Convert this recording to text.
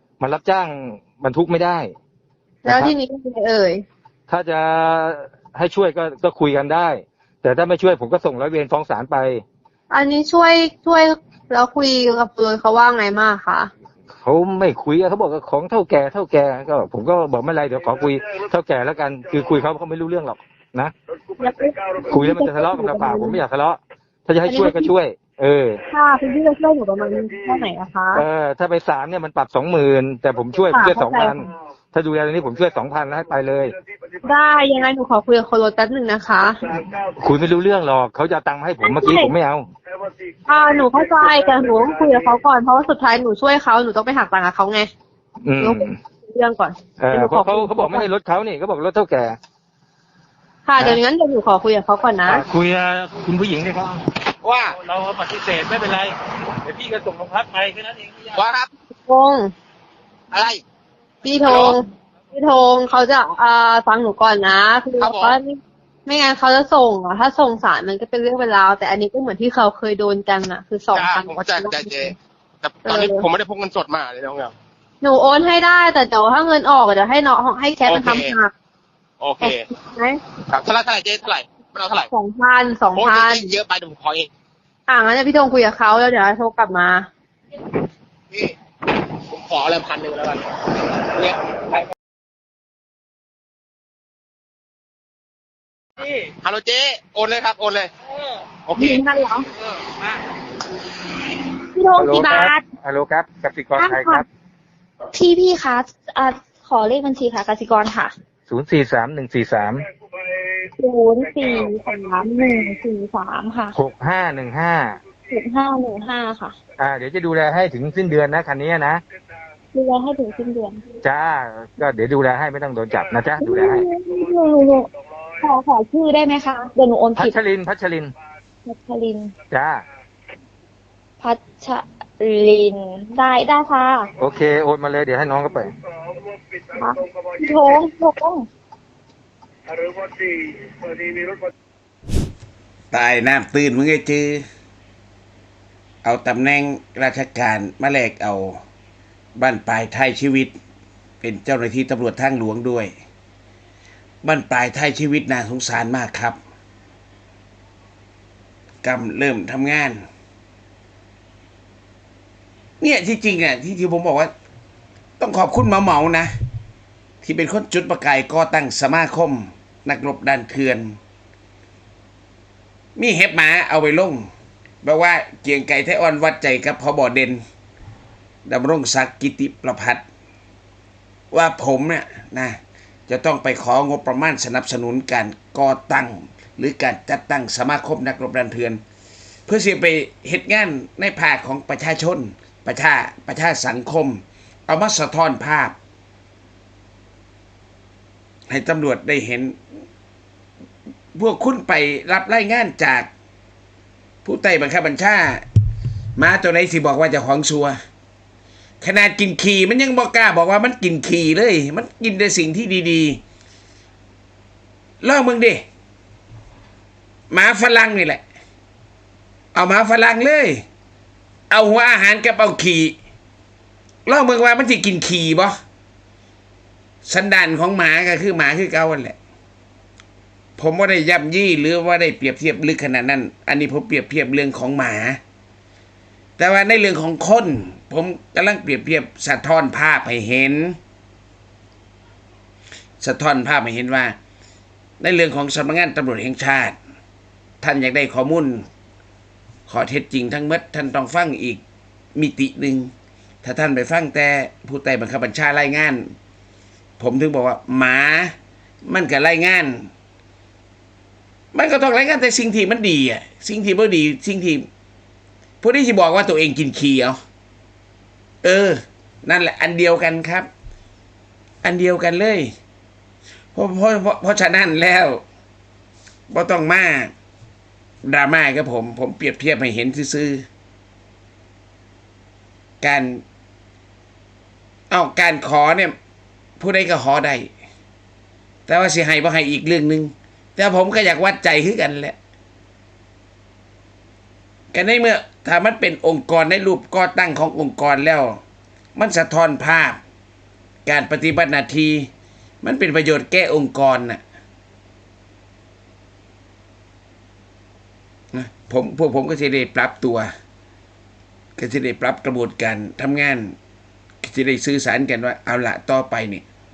มันรับจ้างบรรทุกไม่ได้ แล้วทีนี้ยังไงเอ่ยถ้าจะให้ช่วยก็ก็คุยกันได้ แต่ถ้าไม่ช่วยผมก็ส่งร้อยเวรฟ้องศาลไป อันนี้ช่วยช่วยแล้วคุยกับเลยเขาว่าไงมากคะ เขาไม่คุยอะเขาบอกว่าของเท่าแก่เท่าแก่ก็ ผมก็บอกไม่เป็นไรเดี๋ยวขอคุยเท่าแก่แล้วกัน คือคุยเขาเขาไม่รู้เรื่องหรอกนะคุยแล้วมันจะทะเลาะกันเปล่าๆผมไม่อยากทะเลาะถ้าจะให้ช่วยก็ช่วย เออค่ะคุณพี่จะช่วยหนูประมาณเท่าไหร่อะคะเออถ้าไปศาลเนี่ยมันปรับสองหมื่นแต่ผมช่วยผมค่ะช่วยสองเข้าพันใจถ้าดูแลตรงนี้ผมช่วยสองพันแล้วให้ไปเลย ได้ยังไงหนูขอคุยกับคนรถแป๊บหนึ่งนะคะ คุยไม่รู้เรื่องหรอกเขาจะเอาตังค์มาให้ผมเมื่อกี้ผมไม่เอา อ่าหนูเข้าใจแต่หนูต้องคุยกับเขาก่อนเพราะว่าสุดท้ายหนูช่วยเขาหนูต้องไปหักตังค์กับเขาไงอืมเรื่องก่อนเออเพราะเขาเขาบอกไม่ให้รถเขานี่เขาบอกรถเท่าแก่ ค่ะเดี๋ยวงั้นเดี๋ยวหนูขอคุยกับเขาก่อนนะ คุยกับคุณผู้หญิงเลยครับว่าเราปฏิเสธไม่เป็นไรเดี๋ยวพี่ก็ส่งโรงพักไปแค่นั้นเองว่าครับ ธงอะไร พี่ธงพี่ธงเขาจะอ่าฟังหนูก่อนนะคือครับผม ว่าไม่ ไม่งั้นเขาจะส่งอะถ้าส่งสารมันก็เป็นเรื่องเป็นราวแต่อันนี้ก็เหมือนที่เขาเคยโดนกันอะ คือสองจ้าพันผมเข้าใจเข้าใจเจแต่ตอนนี้ผมไม่ได้พกเงินสดมาเลยน้องเงาหนูโอนให้ได้แต่เดี๋ยวถ้าเงินออกอะเดี๋ยวให้น้องให้แคทมันโอเคทำหักโอเคไหมครับเท่าไหรเท่าไหร่เจเท่าไหร่ไม่เอาเท่าไหร่สองพันสองโอ้พันยเยอะไปเดี๋ยวผมขอเองอ่างั้นเดี๋ยวพี่ธงคุยกับเขาแล้วเดี๋ยวโทรกลับมาพี่ผมขออะไรพันหนึ่งแล้วกันเนี่ย ฮัลโหลเจโอนเลยครับโอนเลยโอเคยิงกันเหรอพี่ธงฮัลโหลกี่ครับาบทฮัลโหลครับกสิกรไทยครับพี่พี่คะอ่าขอเลขบัญชีค่ะกสิกรค่ะศูนย์สี่สามหนึ่งสี่สามศูนย์สี่สามหนึ่งสี่สามค่ะหกห้าหนึ่งห้าหนึ่งห้าหนึ่งห้าค่ะอ่า เดี๋ยวจะดูแลให้ถึงสิ้นเดือนนะคันนี้นะ ดูแลให้ถึงสิ้นเดือนจ้า ก็เดี๋ยวดูแลให้ไม่ต้องโดนจับนะจ๊ะดูแลให้ หนูหนูหนู ขอขอชื่อได้ไหมคะเดี๋ยวหนูโอนพัผิดชรินพัชรินพัชริน จ้าพัชริน ได้ได้ค่ะโอเคโอนมาเลยเดี๋ยวให้น้องก็ไปโถงโถงตายน้ำตื่นมึงไอ้จือเอาตำแหน่งราชการมาแลกเอาบ้านปลายไทยชีวิต เป็นเจ้าหน้าที่ตำรวจทางหลวงด้วย บ้านปลายไทยชีวิตน่าสงสารมากครับกำเริ่มทำงาน เนี่ยที่จริงอะที่ที่ผมบอกว่า ต้องขอบคุณหมาเหมานะ ที่เป็นคนจุดประกายก่อตั้งสมาคม นักรบด้านเถื่อน มีเห็บหมาเอาไปลงบอกว่าเกียงไก่ไทยอ่อนวัดใจกับพอบอเด่นดำรงศักดิ์กิติประพัฒว่าผมเนี่ยนะ จะต้องไปของบประมาณสนับสนุนการก่อตั้ง หรือการจัดตั้งสมาคมนักรบดันเทือน เพื่อสิไปเหตุงานในภาคของประชาชน ประชาประชาสังคม เอามาสะท้อนภาพ ให้ตำรวจได้เห็น พวกคุณไปรับรายงานจากผู้ใต้บังคับบัญชา มาตัวไหนสิบอกว่าจะของชัว ขนาดกินขี่มันยังบอกกล้าบอกว่ามันกินขี่เลย มันกินแต่สิ่งที่ดีๆลองมึงดิหมาฝรั่งนี่แหละ เอาหมาฝรั่งเลย เอาหัวอาหารกับเอาขี่ลองมึงว่ามันจะกินขี่บ่สันดานของหมาก็คือหมาคือเก่าอันแหละ ผมว่าได้ย่ำยี่หรือว่าได้เปรียบเทียบลึกขนาดนั้น อันนี้ผมเปรียบเทียบเรื่องของหมา แต่ว่าในเรื่องของคน ผมกำลังเปรียบเทียบสะท้อนภาพให้เห็น สะท้อนภาพให้เห็นว่า ในเรื่องของสำนักงานตำรวจแห่งชาติ ท่านอยากได้ข้อมูลข้อเท็จจริงทั้งหมดท่านต้องฟังอีกมิติหนึ่งถ้าท่านไปฟังแต่ผู้ใต้บังคับบัญชารายงาน ผมถึงบอกว่า หมามันก็รายงาน มันก็ต้องรายงานแต่สิ่งที่มันดีอะสิ่งที่ไม่ดีสิ่งที่ ผู้ที่จะบอกว่าตัวเองกินขี้เอาเออ นั่นแหละ อันเดียวกันครับ อันเดียวกันเลยเพราะเพราะเพราะเพราะฉะนั้นแล้วบ่ต้องมาดราม่ากับผม ผมเปรียบเทียบให้เห็นซื่อการเอาการขอเนี่ย ผู้ใดก็ขอได้แต่ว่าสิให้บ่ให้อีกเรื่องหนึ่งแต่ผมก็อยากวัดใจคือกันแหละ กันในเมื่อถ้ามันเป็นองค์กรในรูปก่อตั้งขององค์กรแล้ว มันสะท้อนภาพ การปฏิบัติหน้าที่มันเป็นประโยชน์แก้องค์กรน่ะผมพวกผมก็จะได้ปรับตัว ก็จะได้ปรับกระบวนการทำงานก็จะได้สื่อสารกันว่าเอาละต่อไปนี่